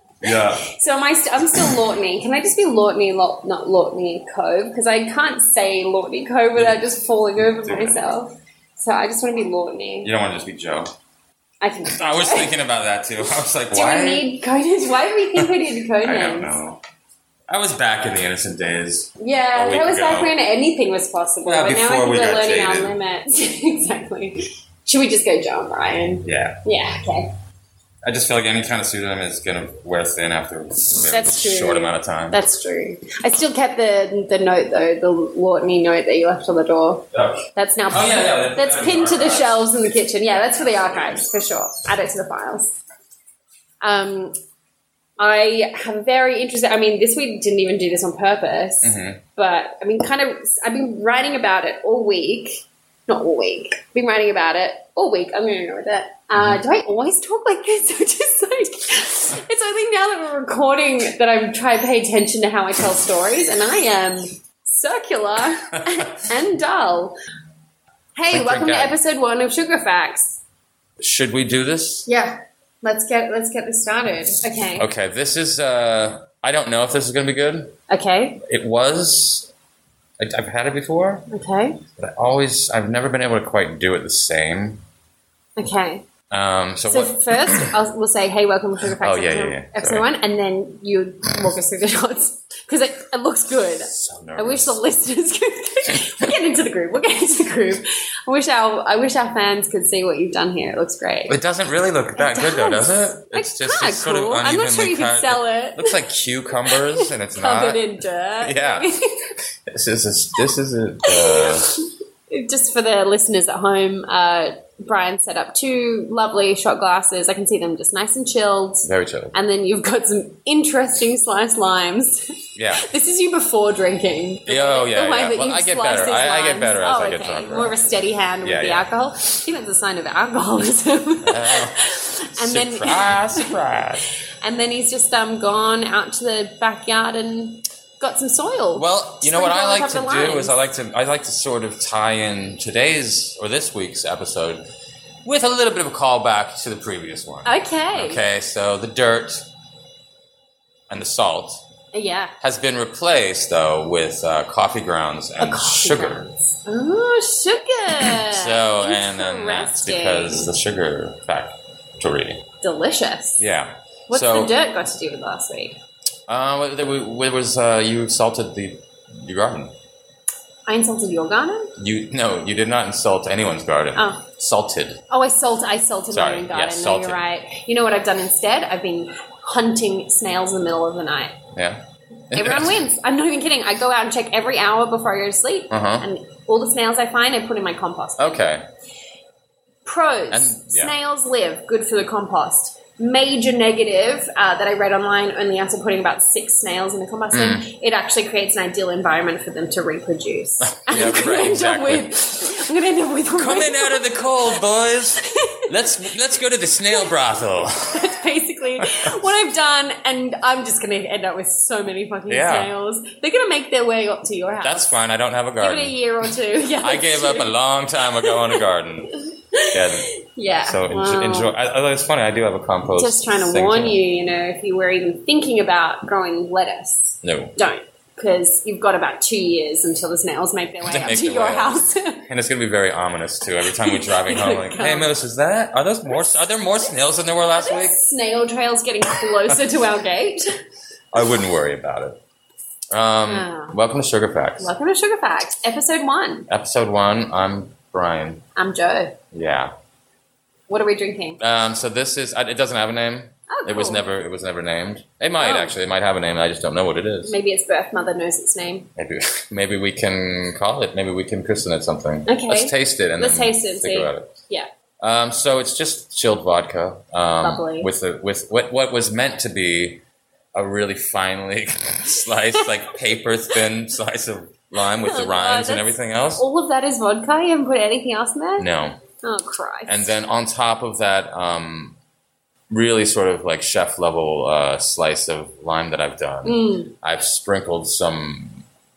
yeah, So am I st- I'm still Lortney. Can I just be Lortney, Lo- not Lortney Cove? Because I can't say Lortney Cove without just falling over Do it. myself. So I just want to be Lortney. you don't want to just be Joe. I can. I was thinking about that too. I was like, Do why? we need codenames? Why do we think we need codenames? I don't know. I was back in the innocent days. Yeah, A week that was back ago. when anything was possible. Yeah, but now I before think we we're got learning jaded. our limits. exactly. Should we just go John Ryan? Yeah, Yeah, okay. I just feel like any kind of pseudonym is gonna wear thin after a That's true. short amount of time. That's true. I still kept the the note though, the Lortney note that you left on the door. Oh, That's now Oh, yeah, yeah, that's that's pinned to the archives. shelves in the kitchen. Yeah, that's for the archives for sure. Add it to the files. Um, I have a very interesting. I mean, this week didn't even do this on purpose, mhm. but I mean, kind of. I've been writing about it all week. Not all week. I've been writing about it all week. I'm going to with it. Uh, do I always talk like this? I'm just like it's only now that we're recording that I'm trying to pay attention to how I tell stories, and I am circular and dull. Hey, Click, welcome click, to go. episode one of Sugar Facts. Should we do this? Yeah, let's get let's get this started. Okay. Okay, this is. uh I don't know if this is gonna be good. Okay. It was. I, I've had it before, Okay. but I always. I've never been able to quite do it the same. Okay. Um, so, So what? first, I'll, we'll say, "Hey, welcome to Sugar Facts." Oh, yeah, episode, yeah, yeah. episode Sorry. one, and then you walk us through the notes because it, it looks good. So nervous. I wish the listeners could we'll get into the group. We'll get into the group. I wish our I wish our fans could see what you've done here. It looks great. It doesn't really look that It good though, does does. it? It's It's just kinda it's sort of cool. I'm unevenly not sure you can cut. sell it. Looks like cucumbers, and it's Covered not. in dirt. Yeah. This is a, this is a. Uh, Just for the listeners at home, uh, Brian set up two lovely shot glasses. I can see them just nice and chilled. very chill. And then you've got some interesting sliced limes. Yeah. This is you before drinking. Yeah, oh, yeah, The way yeah. that Well, you've I get better. sliced these I- I get limes. better as oh, I get okay. drunker. More of a steady hand Yeah, with the yeah. alcohol. I think that's a sign of alcoholism. Oh. and then, surprise, surprise. and then he's just um gone out to the backyard and got some soil. Well, you know what I Sprinkle like it up to the do lines. is I like to I like to sort of tie in today's or this week's episode with a little bit of a callback to the previous one. Oh, okay. Okay, so the dirt and the salt Yeah. has been replaced though with uh, coffee grounds and coffee sugar. grounds. Oh, sugar. So and then that's Interesting. because the sugar factory. delicious. Yeah. What's so, the dirt got to do with last week? Uh, there wa- there was uh, you salted the your garden. I insulted your garden. You no, you did not insult anyone's garden. Oh. Salted. Oh, I salt. I salted Sorry, my own yeah, garden. no, salted. you're right. You know what I've done instead? I've been hunting snails in the middle of the night. Yeah. Everyone wins. I'm not even kidding. I go out and check every hour before I go to sleep, Uh huh. and all the snails I find, I put in my compost. Okay. Pros: Oh. And- yeah. snails live, good for the compost. Major negative uh, that I read online: only after putting about six snails in the compost bin, Mm. it actually creates an ideal environment for them to reproduce. And I'm right, gonna end up exactly. with- I'm going to end up with Coming out of the cold, boys. Let's let's go to the snail brothel. basically what I've done, and I'm just going to end up with so many fucking Yeah. snails. They're going to make their way up to your house. That's fine. I don't have a Give it a garden. year or two. Yeah, I that's gave up true. a long time ago on a garden. Yeah. Yeah. So enjoy. Wow. enjoy I, although it's funny, I do have a compost. Just trying to thing, warn too. you, you know, if you were even thinking about growing lettuce, No, don't. Because you've got about two years until the snails make their way They up make to their your way up. house. and it's gonna be very ominous too. Every time we're driving home, like, Come. hey, Mills, is that? Are those more? Are there more snails than there were last week? Snail trails getting closer to our gate. I wouldn't worry about it. Um, Ah. Welcome to Sugar Facts, Welcome to Sugar Facts, episode one. episode one. I'm Brian. I'm Joe. Yeah. What are we drinking? Um, so this is. I- It doesn't have a name. Oh, It was cool. never. It was never named. It might Oh. actually. It might have a name. I just don't know what it is. Maybe its birth mother knows its name. Maybe. Maybe we can call it. Maybe we can christen it something. Okay. Let's taste it and Let's then taste it and think see. about it. Yeah. Um, so it's just chilled vodka um, Lovely. with a, with what what was meant to be a really finely sliced, like paper thin slice of lime with Oh, the God, rinds and that's- everything else. All of that is vodka. You haven't put anything else in there. No, Oh Christ! and then on top of that, um, really sort of like chef level uh, slice of lime that I've done, Mm, I've sprinkled some